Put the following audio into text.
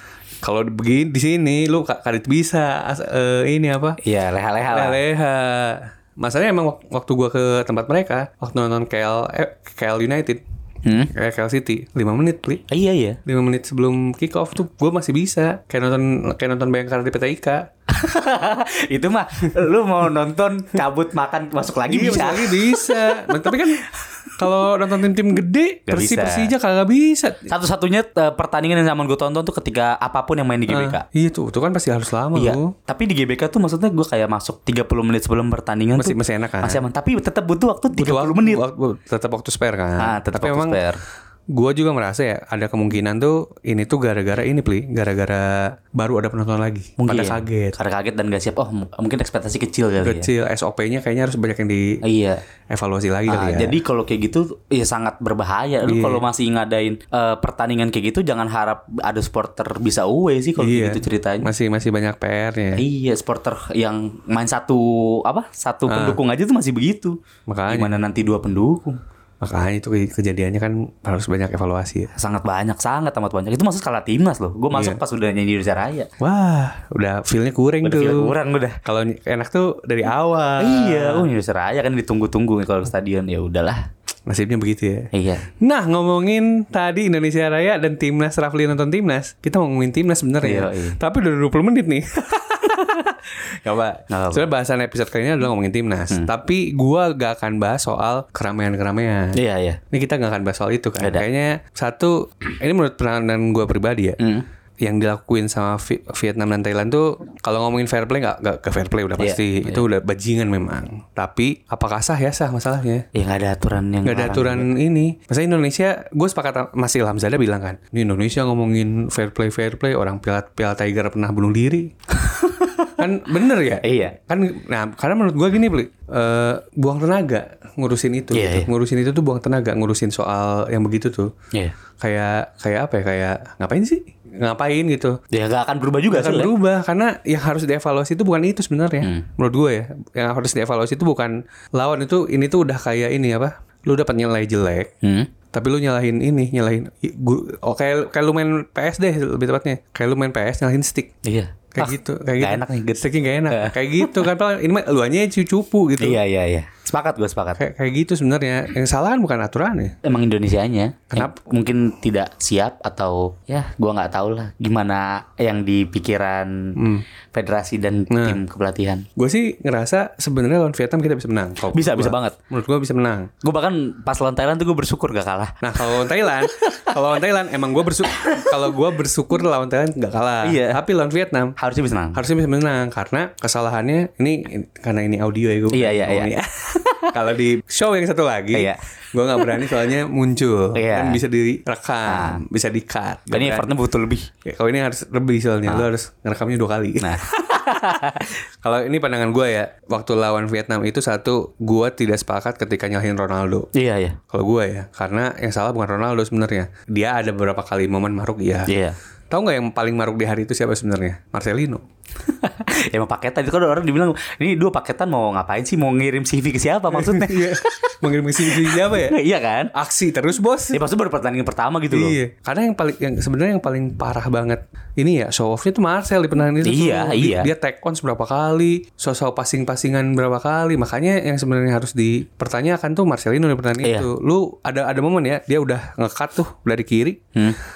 kalau begini di sini lu ka- kadit bisa as- eh, ini apa Iya, leha-leha lah. Leleha. Masalahnya emang wak- waktu gua ke tempat mereka, waktu nonton KL eh, KL United, Hmm? eh, KL City, 5 menit, Pli. Ah, Iya, iya. 5 menit sebelum kick off tuh gua masih bisa kayak nonton kayak nonton Bayangkara di PTIK. itu mah lu mau nonton cabut makan masuk lagi Iya, bisa. masih lagi bisa. Nah, Tapi kan kalau nonton tim-tim gede, Nggak Persib bisa. Persija kagak bisa. Satu-satunya eh, pertandingan yang zaman gue tonton tuh ketika apapun yang main di GBK. Ah, iya tuh, tuh kan pasti harus lama Iya, lu. tapi di GBK tuh maksudnya gue kayak masuk 30 menit sebelum pertandingan Masih tuh masih enak kan? masih aman, tapi tetap butuh waktu 30 Butuh waktu- menit. waktu- tetap waktu spare kan. Ah, tetap Tapi waktu memang spare. Gue juga merasa ya ada kemungkinan tuh ini tuh gara-gara ini pli, gara-gara baru ada penonton lagi. Pada kaget, Karena kaget dan gak siap. Oh, m- mungkin ekspektasi kecil kali ya. kecil SOP-nya kayaknya harus banyak yang Iya. dievaluasi lagi kali Ah, ya. Iya. Jadi kalau kayak gitu ya sangat berbahaya. Lu kalau masih ngadain eh, pertandingan kayak gitu jangan harap ada supporter bisa away sih kalau Iya. Eh. kayak gitu ceritanya. masih masih banyak PR-nya. Iya, supporter yang main satu apa? Satu pendukung aja tuh masih begitu. Ah. Makanya. Gimana nanti dua pendukung? Makanya itu ke- kejadiannya kan harus banyak evaluasi ya. Sangat banyak, sangat amat banyak. Itu masuk skala timnas loh. Gue Iya. masuk pas udah nyanyi Indonesia Raya. Wah, udah feel-nya kurang Udah tuh. feel kurang udah. Kalau ny- enak tuh dari awal. Iya, oh Indonesia Raya kan ditunggu-tunggu kalau ke stadion ya udahlah. Nasibnya begitu ya. Iya. Nah ngomongin tadi Indonesia Raya dan Timnas Rafli nonton Timnas Kita mau ngomongin Timnas sebenarnya Iya, iya. Tapi udah 20 menit nih Gak apa Nggak apa. Hmm. Sebenernya bahasan episode kali ini adalah ngomongin Timnas Tapi gua gak akan bahas soal keramaian-keramaian Iya, iya. Ini kita gak akan bahas soal itu kan Nggak ada. Kayaknya satu Ini menurut penanganan gua pribadi ya Hmm. yang dilakuin sama Vi- Vietnam dan Thailand tuh kalau ngomongin fair play nggak nggak ke fair play udah Iya, pasti itu udah bajingan memang tapi apakah sah ya sah masalahnya Ya nggak ada aturan yang nggak ada larang. aturan ini. Masa Indonesia, gue sepakat sama- Mas Ilham Zada bilang kan, ini Indonesia ngomongin fair play fair play, orang Piala Piala Tiger pernah bunuh diri. kan bener ya? Iya. Kan, nah karena menurut gue gini, Bli, eh, buang tenaga ngurusin itu, Iya, gitu. iya. ngurusin itu tuh buang tenaga, ngurusin soal yang begitu tuh. Iya. Kayak kayak apa ya? Kayak ngapain sih? Ngapain gitu? Ya nggak akan berubah juga akan sih. Le. berubah karena yang harus dievaluasi itu bukan itu sebenarnya Hmm. menurut gue ya yang harus dievaluasi itu bukan lawan itu ini tuh udah kayak ini apa lu dapat nilai jelek Hmm. tapi lu nyalahin ini nyalahin i- gu- oh kayak kayak lu main PS deh lebih tepatnya kayak lu main PS nyalahin stick Iya. kayak Ah, gitu kayak nggak gitu enak nih, get. sticknya gak enak kayak gitu kan padahal ini mah lu aja cupu gitu Iya, iya, iya. Sepakat gue sepakat. kayak kayak gitu sebenarnya yang salah kan bukan aturannya Emang Indonesianya Kenapa? Eh, mungkin tidak siap atau ya gua nggak tahu lah gimana yang di pikiran Hmm. federasi dan Nah. tim kepelatihan. gue sih ngerasa sebenarnya lawan Vietnam kita bisa menang Kalau Bisa, menurut bisa gua. banget. menurut gue bisa menang Gue bahkan pas lawan Thailand tuh gue bersyukur gak kalah. Nah kalau lawan Thailand, kalau lawan Thailand emang gue bersyukur, kalau gue bersyukur lawan Thailand nggak kalah. Iya. Tapi lawan Vietnam Harusnya bisa menang. harusnya bisa menang karena kesalahannya ini karena ini audio ya gue. Iya, iya, ngomongnya. kalau di show yang satu lagi, Iya. gue nggak berani soalnya muncul Iya. kan bisa direkam, bisa di cut. Dan ini effortnya butuh lebih. Ya, kalau ini harus lebih soalnya, lu harus ngerekamnya dua kali. Nah. kalau ini pandangan gue ya, waktu lawan Vietnam itu satu, gue tidak sepakat ketika nyalahin Ronaldo. Iya iya. Kalau gue ya, karena yang salah bukan Ronaldo sebenarnya. Dia ada beberapa kali momen maruk iya. Iya. Tahu nggak yang paling maruk di hari itu siapa sebenarnya? Marcelino. Emang paketan itu kan orang dibilang ini dua paketan mau ngapain sih mau ngirim CV ke siapa maksudnya? Iya. Mengirim sini siapa ya? iya kan? Aksi terus bos. Ya maksudnya baru pertandingan pertama gitu loh. Iya. Karena yang paling yang sebenarnya yang paling parah banget ini ya show offnya tuh Marcel di pertandingan itu. Iya, Di- iya. Dia take on seberapa kali, sosok passing-passingan berapa kali. Makanya yang sebenarnya harus dipertanyakan tuh Marcelino di pertandingan Iya. itu. Lu ada ada momen ya, dia udah nge-cut tuh dari kiri. Hmm.